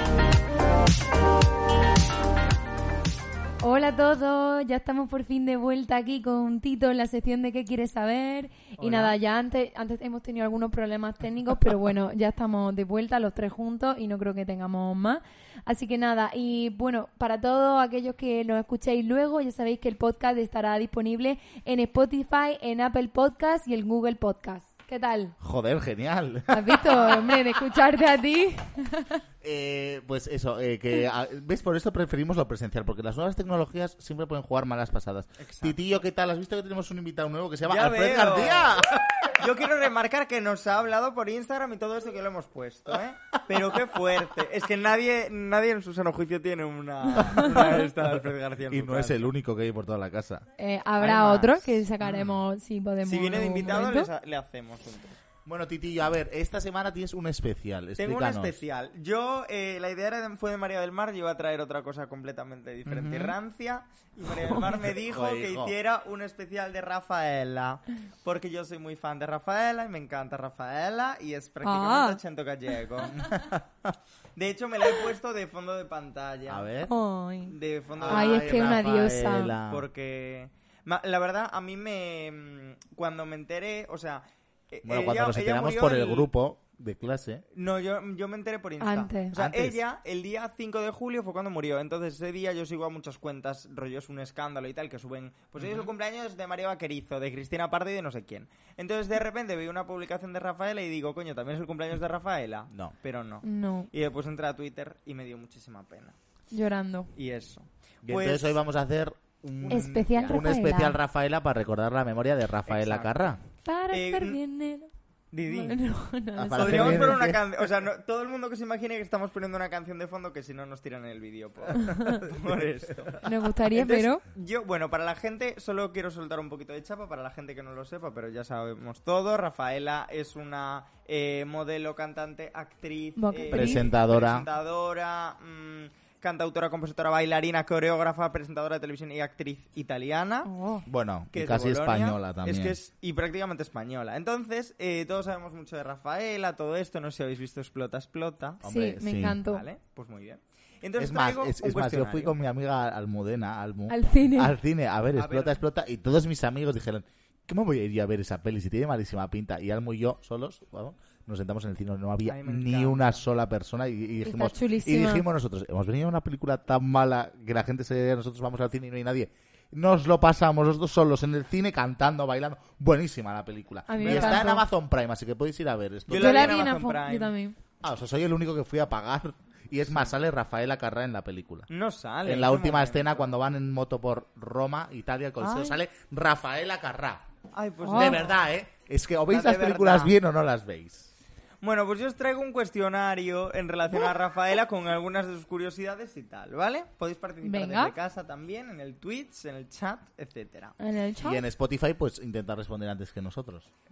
Hola a todos, ya estamos por fin de vuelta aquí con Tito en la sección de qué quieres saber. Y Hola. nada, ya antes, antes hemos tenido algunos problemas técnicos, pero bueno, ya estamos de vuelta los tres juntos y no creo que tengamos más. Así que nada, y bueno, para todos aquellos que nos escuchéis luego, ya sabéis que el podcast estará disponible en Spotify, en Apple Podcast y en Google Podcast. ¿Qué tal? Joder, genial. ¿Has visto, hombre, de escucharte a ti? Eh, pues eso, eh, que a- ves, por esto preferimos lo presencial, porque las nuevas tecnologías siempre pueden jugar malas pasadas. Titillo, ¿qué tal? ¿Has visto que tenemos un invitado nuevo que se llama Ya Alfred veo. García? Yo quiero remarcar que nos ha hablado por Instagram y todo esto que lo hemos puesto, ¿eh? Pero qué fuerte. Es que nadie, nadie en su sano juicio tiene una, una esta de Alfred García. en Y su no es casa. el único que hay por toda la casa. Eh, habrá Hay otro más. que sacaremos si podemos. Si viene de en algún invitado, momento. les ha- le hacemos juntos. Bueno, Titillo, a ver, esta semana tienes un especial. Tengo un explícanos. especial. Yo, eh, la idea era de- fue de María del Mar, yo iba a traer otra cosa completamente diferente y rancia. Y María del Mar me dijo Joder, que hijo. hiciera un especial de Rafaela. Porque yo soy muy fan de Rafaela y me encanta Rafaela y es Ah. prácticamente Chento gallego. De hecho, me la he puesto de fondo de pantalla. A ver. Ay. De fondo de Ay, es pantalla. que una Rafaela. diosa. Porque ma- la verdad, a mí me. mm, Cuando me enteré, o sea. eh, Bueno, ella- cuando nos ella enteramos murió por el el- grupo de clase, no, yo, yo me enteré por Insta. Antes. O sea, Antes. ella, el día 5 de julio fue cuando murió. Entonces, ese día yo sigo a muchas cuentas, rollos un escándalo y tal, que suben. Pues hoy es el cumpleaños de María Vaquerizo, de Cristina Pardo y de no sé quién. Entonces, de repente veo una publicación de Rafaela y digo, coño, también es el cumpleaños de Rafaela. No. Pero no. No, Y después entré a Twitter y me dio muchísima pena. llorando. Y eso. Pues, Y entonces hoy vamos a hacer un Especial un Rafaela. especial Rafaela para recordar la memoria de Rafaela Exacto. Carrá. Para Eh, estar n- bien nena. Didi. No, no, no Ah, sé. para Podríamos hacer- poner una canción. O sea, no- todo el mundo que se imagine que estamos poniendo una canción de fondo que si no nos tiran el vídeo por, por esto. Nos gustaría, Entonces, pero Yo, bueno, para la gente, solo quiero soltar un poquito de chapa para la gente que no lo sepa, pero ya sabemos todo. Rafaela es una eh, modelo, cantante, actriz, Vocatriz. eh, Presentadora. presentadora, mm, cantautora, compositora, bailarina, coreógrafa, presentadora de televisión y actriz italiana oh, Bueno, y que es casi de Bolonia. española también. Es que es, y prácticamente española. Entonces, eh, todos sabemos mucho de Rafaela, todo esto, no sé si habéis visto Explota, Explota. hombre, sí, me sí. encantó. Vale, pues muy bien. Entonces Es más, traigo es, un es más, yo fui cuestionario. con mi amiga Almudena, Almu, Al cine. al cine, a ver, A explota, ver. explota, y todos mis amigos dijeron, ¿cómo voy a ir yo a ver esa peli si tiene malísima pinta? Y Almu y yo, solos, vamos, nos sentamos en el cine, no había Ay, me ni encanta. una sola persona, y, y Está dijimos, y chulísima. dijimos nosotros, hemos venido a una película tan mala que la gente se nosotros vamos al cine y no hay nadie. Nos lo pasamos los dos solos en el cine cantando, bailando. Buenísima la película. A mí Y me está en encantó. Amazon Prime, así que podéis ir a ver. Explota, Yo Yo, la la vi en vi en Amazon Amazon, Prime. yo también. Ah, o sea, soy el único que fui a pagar. Y es más, sale Rafaela Carrá en la película. No sale. en la qué última momento. escena, cuando van en moto por Roma, Italia, el Coliseo, Ay. sale Rafaela Carrá. Ay, pues Oh. De verdad, ¿eh? Es que o veis La las de películas verdad. bien o no las veis. Bueno, pues yo os traigo un cuestionario en relación Uh. a Rafaela con algunas de sus curiosidades y tal, ¿vale? Podéis participar Venga. desde casa también, en el Twitch, en el chat, etcétera. En el chat. Y en Spotify, pues intentar responder antes que nosotros.